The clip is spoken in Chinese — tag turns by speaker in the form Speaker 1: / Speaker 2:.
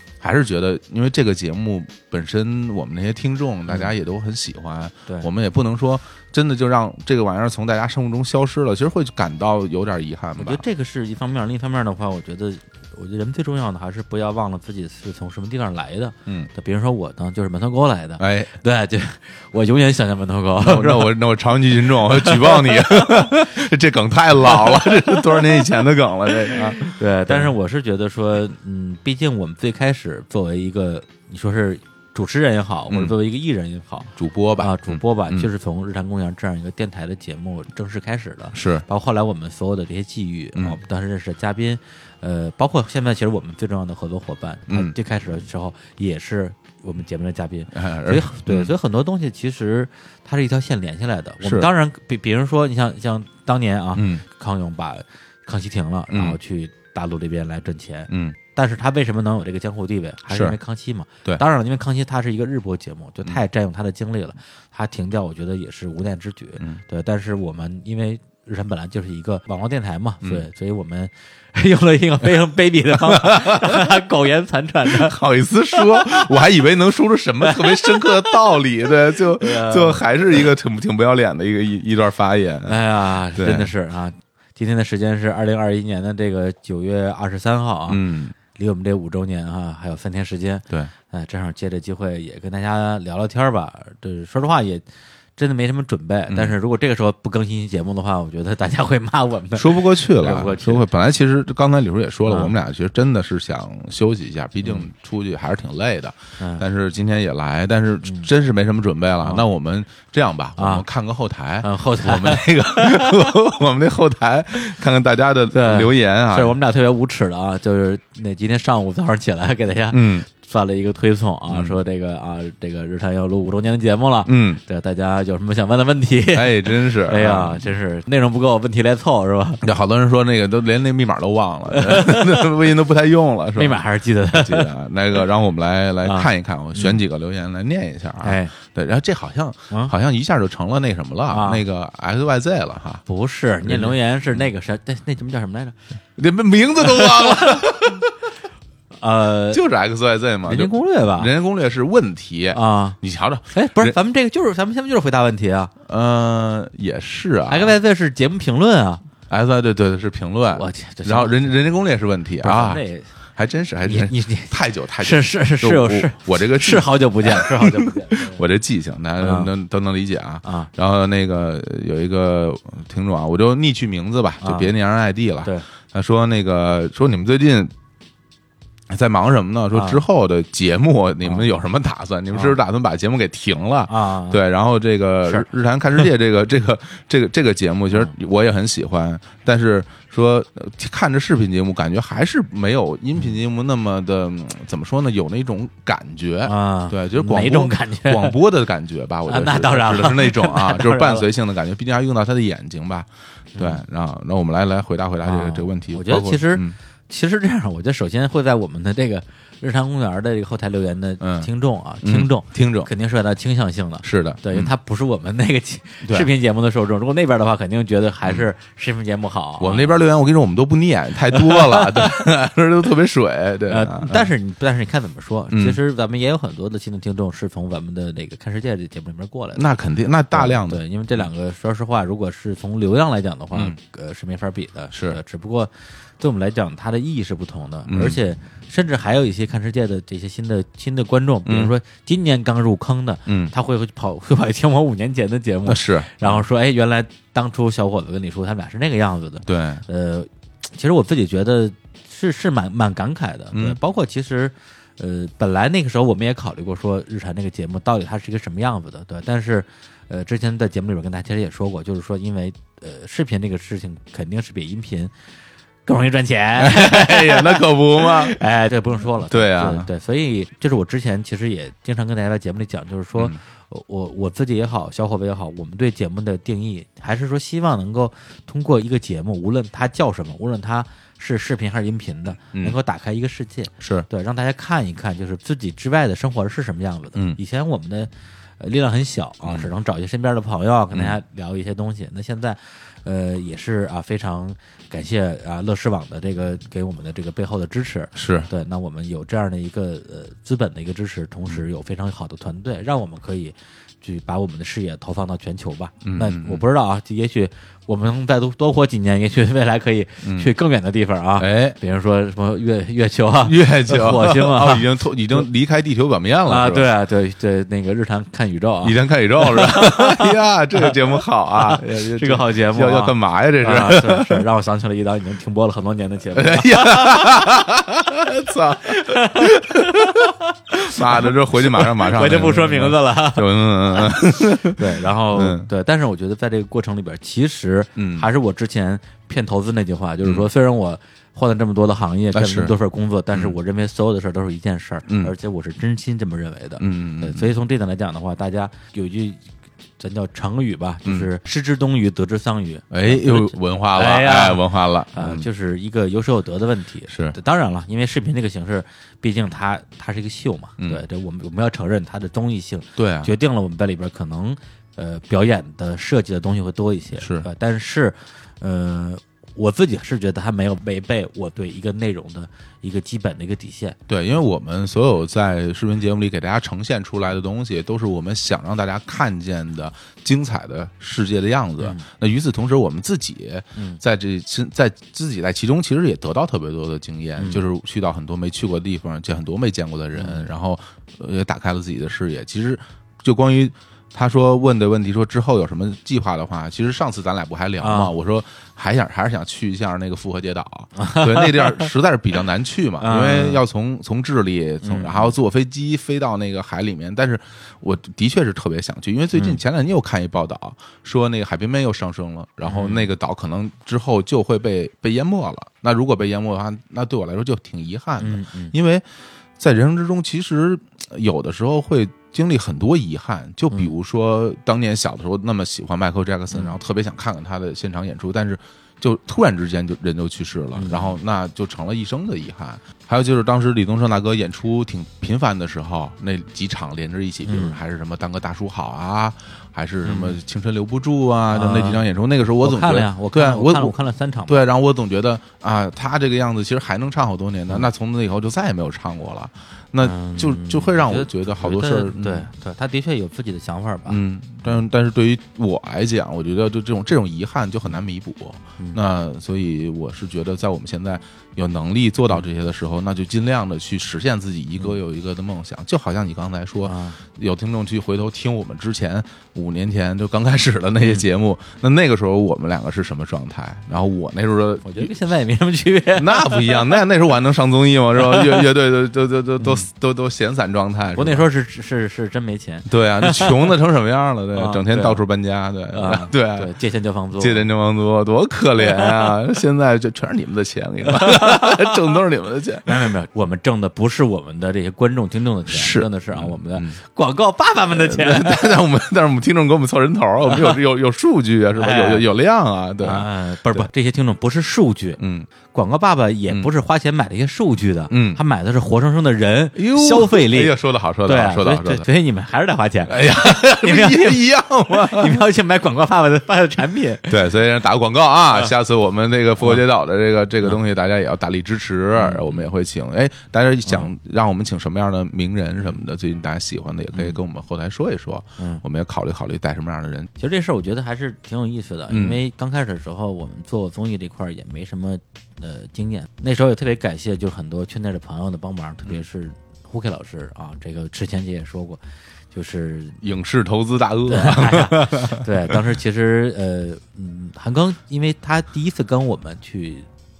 Speaker 1: 还是觉得，因为这个节目本身，我们那些听众大家也都很喜欢，
Speaker 2: 对
Speaker 1: 我们也不能说真的就让这个玩意儿从大家生活中消失了，其实会感到有点遗憾
Speaker 2: 我觉
Speaker 1: 吧
Speaker 2: 得。这个是一方面，另一方面的话，我觉得，我觉得人最重要的还是不要忘了自己是从什么地方来的。
Speaker 1: 嗯，
Speaker 2: 对比如说我呢，就是门头沟来的，
Speaker 1: 哎，
Speaker 2: 对， 就我永远想念门头沟。
Speaker 1: 哦那我那我那我长期群众，我举报你， 这梗太老了，这是多少年以前的梗了，这个啊
Speaker 2: 对，但是我是觉得说，嗯，毕竟我们最开始作为一个你说是主持人也好，或者
Speaker 1: 嗯
Speaker 2: 作为一个艺人也好，
Speaker 1: 主播吧，
Speaker 2: 啊，主播吧，
Speaker 1: 嗯
Speaker 2: 就是从日坛公园这样一个电台的节目正式开始的。
Speaker 1: 是
Speaker 2: 包括后来我们所有的这些际遇，
Speaker 1: 嗯
Speaker 2: 啊我们当时认识的嘉宾，呃，包括现在其实我们最重要的合作伙伴，
Speaker 1: 嗯
Speaker 2: 他最开始的时候也是我们节目的嘉宾，
Speaker 1: 哎而
Speaker 2: 所以对，
Speaker 1: 嗯
Speaker 2: 所以很多东西其实它是一条线连下来的。我
Speaker 1: 是
Speaker 2: 们当然，比比如说，你像像当年啊，
Speaker 1: 嗯
Speaker 2: 康永把康熙停了，
Speaker 1: 嗯
Speaker 2: 然后去大陆这边来赚钱，
Speaker 1: 嗯
Speaker 2: 但是他为什么能有这个江湖地位，还是
Speaker 1: 是
Speaker 2: 因为康熙嘛？
Speaker 1: 对嗯
Speaker 2: 当然了，因为康熙他是一个日播节目，就太占用他的精力了，他停掉，我觉得也是无奈之举。
Speaker 1: 嗯
Speaker 2: 对，但是我们因为。日产本来就是一个网络电台嘛，
Speaker 1: 嗯
Speaker 2: 对，所以我们用了一个非常卑鄙的方法，让 他苟延残喘的，
Speaker 1: 好意思说，我还以为能说出什么特别深刻的道理，对，就
Speaker 2: 啊
Speaker 1: 就还是一个挺挺不要脸的一个一一段发言。
Speaker 2: 哎呀，
Speaker 1: 对
Speaker 2: 真的是啊！今天的时间是二零二一年的这个九月二十三号啊，
Speaker 1: 嗯，
Speaker 2: 离我们这五周年啊还有三天时间，
Speaker 1: 对，
Speaker 2: 哎，正好借这机会也跟大家聊聊天儿吧。这说实话也真的没什么准备，
Speaker 1: 嗯
Speaker 2: 但是如果这个时候不更新节目的话，我觉得大家会骂我 们的。
Speaker 1: 说不过去了，
Speaker 2: 说不过去
Speaker 1: 说本来其实刚才李叔也说了，
Speaker 2: 嗯
Speaker 1: 我们俩其实真的是想休息一下，毕竟出去还是挺累的。
Speaker 2: 嗯
Speaker 1: 但是今天也来，但是真是没什么准备了。那我们这样吧，我
Speaker 2: 啊
Speaker 1: 们看个后台，
Speaker 2: 嗯，后台
Speaker 1: 我们 那个 我们那后台看看大家的
Speaker 2: 对
Speaker 1: 留言啊
Speaker 2: 是。我们俩特别无耻的啊，就是那今天上午早上起来给大家
Speaker 1: 嗯
Speaker 2: 发了一个推送啊，说这个啊这个日常要录五周年的节目了，
Speaker 1: 嗯，
Speaker 2: 对大家有什么想问的问题？
Speaker 1: 哎，真是，
Speaker 2: 哎呀，真是内容不够，问题来凑是吧？
Speaker 1: 那好多人说那个都连那密码都 忘了， 微信都不太用了，是吧？
Speaker 2: 密码还是记得的。
Speaker 1: 记得啊那个，然后我们来来
Speaker 2: 啊
Speaker 1: 看一看，我选几个留言来念一下啊。
Speaker 2: 哎，
Speaker 1: 对，然后这好像
Speaker 2: 啊
Speaker 1: 好像一下就成了那什么了
Speaker 2: 啊，
Speaker 1: 那个 X Y Z 了哈，
Speaker 2: 不是念留言是那个谁，那那节目叫什么来着？
Speaker 1: 连名字都忘了，
Speaker 2: 呃，
Speaker 1: 就是 X Y Z 嘛。
Speaker 2: 人间
Speaker 1: 就
Speaker 2: 攻略吧？
Speaker 1: 人间攻略是问题，
Speaker 2: 啊，
Speaker 1: 你瞧瞧，
Speaker 2: 哎，不是，
Speaker 1: 人
Speaker 2: 咱们这个就是咱们现在就是回答问题啊。
Speaker 1: 呃，也是啊
Speaker 2: X Y Z 是节目评论啊，
Speaker 1: ，X Y 对对对是评论，
Speaker 2: 我去这
Speaker 1: 然后人人间攻略是问题
Speaker 2: 不是咱
Speaker 1: 啊
Speaker 2: 们，这
Speaker 1: 还真是还
Speaker 2: 你
Speaker 1: 真
Speaker 2: 你你
Speaker 1: 太久太久
Speaker 2: 是是是是
Speaker 1: 就
Speaker 2: 有
Speaker 1: 我
Speaker 2: 是
Speaker 1: 我这个
Speaker 2: 是好久不见，是好久不 见。
Speaker 1: 我这记性，大家
Speaker 2: 啊
Speaker 1: 能都能理解啊。
Speaker 2: 啊
Speaker 1: 然后那个有一个听众啊，我就逆去名字吧，就
Speaker 2: 啊
Speaker 1: 别念人 ID 了。
Speaker 2: 对，
Speaker 1: 他说那个说你们最近在忙什么呢？说
Speaker 2: 啊
Speaker 1: 之后的节目你们有什么打算？你们是不是打算把节目给停了？
Speaker 2: 啊，
Speaker 1: 对，然后这个
Speaker 2: 是嗯
Speaker 1: 日日坛看世界这 个这个这个这个节目，其实我也很喜欢，但是说呃看着视频节目，感觉还是没有音频节目那么的嗯怎么说呢？有那种感觉
Speaker 2: 啊
Speaker 1: 对，就是广
Speaker 2: 哪
Speaker 1: 播
Speaker 2: 种感 觉
Speaker 1: 广播的感 觉吧，我觉
Speaker 2: 啊
Speaker 1: 得
Speaker 2: 那
Speaker 1: 是
Speaker 2: 当然
Speaker 1: 指的是
Speaker 2: 了
Speaker 1: 那种 啊，
Speaker 2: 当
Speaker 1: 就是
Speaker 2: 然
Speaker 1: 伴
Speaker 2: 了嗯
Speaker 1: 随性的感觉，毕竟还用到他的眼睛吧。对，然后然后我们来来回答回答这个
Speaker 2: 啊
Speaker 1: 这个问题。
Speaker 2: 我觉得
Speaker 1: 包括
Speaker 2: 其实
Speaker 1: 嗯
Speaker 2: 其实这样，我觉得首先会在我们的这个日常公园的这个后台留言的
Speaker 1: 嗯
Speaker 2: 听众啊，
Speaker 1: 嗯
Speaker 2: 听众
Speaker 1: 听众
Speaker 2: 肯定是有它倾向性的。
Speaker 1: 是的，
Speaker 2: 对，因为
Speaker 1: 嗯
Speaker 2: 它不是我们那个
Speaker 1: 对
Speaker 2: 视频节目的受众。如果那边的话，肯定觉得还是视频节目好啊。
Speaker 1: 我们那边留言，我跟你说，我们都不念，太多 了，对，这都特别水，对啊
Speaker 2: 呃，，但是你但是你看怎么说？
Speaker 1: 嗯
Speaker 2: 其实咱们也有很多的新的听众是从咱们的那个看世界这节目里面过来的，
Speaker 1: 那肯定，那大量的
Speaker 2: 对，因为这两个说实话，如果是从流量来讲的话，
Speaker 1: 嗯
Speaker 2: 呃，是没法比的，
Speaker 1: 是
Speaker 2: 呃只不过对我们来讲，它的意义是不同的，
Speaker 1: 嗯
Speaker 2: 而且甚至还有一些看世界的这些新的新的观众，比如
Speaker 1: 嗯
Speaker 2: 说今年刚入坑的，
Speaker 1: 嗯
Speaker 2: 他会会跑会跑去听我五年前的节目
Speaker 1: 那，是
Speaker 2: 然后说，哎，原来当初小伙子跟你说他们俩是那个样子的，
Speaker 1: 对，
Speaker 2: 呃，其实我自己觉得是是蛮蛮感慨的，对，
Speaker 1: 嗯
Speaker 2: 包括其实呃，本来那个时候我们也考虑过说日产这个节目到底它是一个什么样子的，对，但是呃，之前在节目里边跟大家其实也说过，就是说因为呃，视频这个事情肯定是比音频更容易赚钱，
Speaker 1: 哎呀，那可不嘛，
Speaker 2: 哎，这不用说了，
Speaker 1: 对啊
Speaker 2: 对对，所以就是我之前其实也经常跟大家在节目里讲，就是说。
Speaker 1: 嗯
Speaker 2: 我我我自己也好，小伙子也好，我们对节目的定义还是说希望能够通过一个节目，无论它叫什么，无论它是视频还是音频的，
Speaker 1: 嗯
Speaker 2: 能够打开一个世界，
Speaker 1: 是
Speaker 2: 对，让大家看一看，就是自己之外的生活是什么样子的。
Speaker 1: 嗯
Speaker 2: 以前我们的呃力量很小啊，只能找一些身边的朋友跟大
Speaker 1: 嗯
Speaker 2: 家聊一些东西。那现在，呃，也是啊，非常感谢啊乐视网的这个给我们的这个背后的支持，
Speaker 1: 是，
Speaker 2: 对，那我们有这样的一个呃资本的一个支持，同
Speaker 1: 嗯
Speaker 2: 时有非常好的团队，让我们可以去把我们的视野投放到全球吧。
Speaker 1: 嗯
Speaker 2: 那
Speaker 1: 嗯
Speaker 2: 我不知道啊，也许我们能再多多活几年，也许未来可以去更远的地方啊，
Speaker 1: 哎，
Speaker 2: 比如说什么月月球啊。
Speaker 1: 月球、
Speaker 2: 火星啊
Speaker 1: 哦已经脱已经离开地球表面了，
Speaker 2: 啊，
Speaker 1: 是吧
Speaker 2: 对啊，对对，那个日常看看宇宙啊
Speaker 1: 倚，天看宇 宙是 吧？哎呀，这个节目好啊，
Speaker 2: 这个好节目
Speaker 1: 要
Speaker 2: 啊
Speaker 1: 要干嘛呀？这是，
Speaker 2: 啊是是让我想起了一档已经停播了很多年的节目。
Speaker 1: 哎呀， 操！ 妈的，这回去马上马上，
Speaker 2: 我就不说名字了。
Speaker 1: 就。嗯嗯嗯
Speaker 2: 对，然后、
Speaker 1: 嗯
Speaker 2: 对，但是我觉得在这个过程里边，其实
Speaker 1: 嗯
Speaker 2: 还是我之前骗投资那句话，就是说，虽然我换了这么多的行业，干了这
Speaker 1: 啊是
Speaker 2: 么多份工作，但是我认为所有的事儿都是一件事儿，
Speaker 1: 嗯
Speaker 2: 而且我是真心这么认为的。
Speaker 1: 嗯嗯
Speaker 2: 对，
Speaker 1: 嗯，
Speaker 2: 所以从这点来讲的话，大家有一句咱叫成语吧，就
Speaker 1: 嗯
Speaker 2: 是失之东榆，得之桑榆。
Speaker 1: 哎，又文化了，
Speaker 2: 哎呀
Speaker 1: 哎，文化了，
Speaker 2: 啊、
Speaker 1: 嗯
Speaker 2: 就是一个有舍有得的问题。
Speaker 1: 是
Speaker 2: 当然了，因为视频这个形式，毕竟它它是一个秀嘛，
Speaker 1: 嗯
Speaker 2: 对，这我们我们要承认它的综艺性，
Speaker 1: 对啊，
Speaker 2: 决定了我们在里边可能呃表演的设计的东西会多一些，
Speaker 1: 是
Speaker 2: 呃但是呃，我自己是觉得它没有违背我对一个内容的一个基本的一个底线，
Speaker 1: 对，因为我们所有在视频节目里给大家呈现出来的东西，都是我们想让大家看见的精彩的世界的样子。那与此同时，我们自己
Speaker 2: 嗯嗯
Speaker 1: 在这身在自己在其中，其实也得到特别多的经验，就是去到很多没去过的地方，见很多没见过的人，然后呃也打开了自己的视野。其实就关于。他说问的问题说之后有什么计划的话，其实上次咱俩不还聊吗？
Speaker 2: 啊
Speaker 1: 我说还想还是想去一下那个复活节岛， 对，那地儿实在是比较难去嘛，因为要从从智利，从然后坐飞机飞到那个海里面。但是我的确是特别想去，因为最近前两天又看一报道，说那个海平面又上升了，然后那个岛可能之后就会被被淹没了。那如果被淹没的话，那对我来说就挺遗憾的，
Speaker 2: 嗯嗯
Speaker 1: 因为在人生之中，其实呃有的时候会经历很多遗憾。就比如说，当年小的时候那么喜欢迈克尔·杰克
Speaker 2: 嗯
Speaker 1: 森，然后特别想看看他的现场演出，但是就突然之间就人就去世了，
Speaker 2: 嗯
Speaker 1: 然后那就成了一生的遗憾。还有就是当时李宗盛大哥演出挺频繁的时候，那几场连着一起，比如
Speaker 2: 嗯
Speaker 1: 还是什么《当个大叔好》啊，还是什么《青春留不住》啊，就那几场演出，那个时候
Speaker 2: 呃我
Speaker 1: 总觉
Speaker 2: 看了
Speaker 1: 得
Speaker 2: 呀，，我
Speaker 1: 对
Speaker 2: 看
Speaker 1: 啊
Speaker 2: 了
Speaker 1: 我
Speaker 2: 我看了我看了三场，，
Speaker 1: 对，然后我总觉得啊，他这个样子其实还能唱好多年呢。那从那以后就再也没有唱过了，那就
Speaker 2: 嗯
Speaker 1: 就会让我觉得好多事儿。嗯
Speaker 2: 对对，他的确有自己的想法吧，
Speaker 1: 嗯，嗯，但但是对于我来讲，我觉得就这种这种遗憾就很难弥补。
Speaker 2: 嗯
Speaker 1: 那所以我是觉得，在我们现在有能力做到这些的时候，那就尽量的去实现自己一个又一个的梦想。就好像你刚才说，
Speaker 2: 嗯啊，
Speaker 1: 有听众去回头听我们之前五年前就刚开始的
Speaker 2: 嗯
Speaker 1: 那些节目，那那个时候我们两个是什么状态？然后我那时候
Speaker 2: 我觉得跟现在也没什么区别。
Speaker 1: 那不一样，那那时候我还能上综艺吗？是吧？乐乐队都都都都都都都闲散状态。是吧
Speaker 2: 嗯我那时候是是是真没 钱
Speaker 1: 对啊，那穷的成什么样了？
Speaker 2: 啊
Speaker 1: 对，整天
Speaker 2: 对啊
Speaker 1: 到处搬家，对
Speaker 2: 啊，
Speaker 1: 对啊，
Speaker 2: 对，借钱交房租，
Speaker 1: 借点这帮多多可怜 啊！现在就全是你们的钱，我跟你说，挣都是你们 的钱。
Speaker 2: 没有没有没有，我们挣的不是我们的这些观众听众的钱，
Speaker 1: 是嗯
Speaker 2: 挣的是啊我们的广告爸爸们的钱。
Speaker 1: 但但我们但是我们听众给我们凑人头，我
Speaker 2: 哎
Speaker 1: 们有有有数据啊，是吧？有有有量啊，对，
Speaker 2: 啊，不是不是，这些听众不是数据，
Speaker 1: 嗯，
Speaker 2: 广告爸爸也不是花钱买这些数据的，
Speaker 1: 嗯
Speaker 2: 他买的是活生生的人
Speaker 1: 哎呦，
Speaker 2: 消费
Speaker 1: 哎
Speaker 2: 力
Speaker 1: 呀，，说的好，说
Speaker 2: 对
Speaker 1: 的好，
Speaker 2: 啊，
Speaker 1: 说
Speaker 2: 所
Speaker 1: 的
Speaker 2: 以
Speaker 1: 好，说
Speaker 2: 对
Speaker 1: 的好，
Speaker 2: 所以你们还是得花钱，
Speaker 1: 哎呀，不
Speaker 2: 你们要
Speaker 1: 也一样吗？
Speaker 2: 你们要去买广告爸爸的爸爸的产品，
Speaker 1: 对，所以打个广告
Speaker 2: 嗯
Speaker 1: 啊，下次我们这个复活节岛的这个这个东西，大家也要大力支持，
Speaker 2: 嗯
Speaker 1: 我们也会请。哎，大家想让我们请什么样的名人什么的，最近大家喜欢的也可以跟我们后台说一说，
Speaker 2: 嗯
Speaker 1: 我们也考虑考虑带什么样的人。
Speaker 2: 其实这事儿我觉得还是挺有意思的，
Speaker 1: 嗯
Speaker 2: 因为刚开始的时候我们做综艺这块儿也没什么呃经验，那时候也特别感谢就是很多圈内的朋友的帮忙，特别是胡 K 老师啊，这个之前姐也说过，就是
Speaker 1: 影视投资大鳄，
Speaker 2: 对，当时其实呃，嗯，韩庚，因为他第一次跟我们去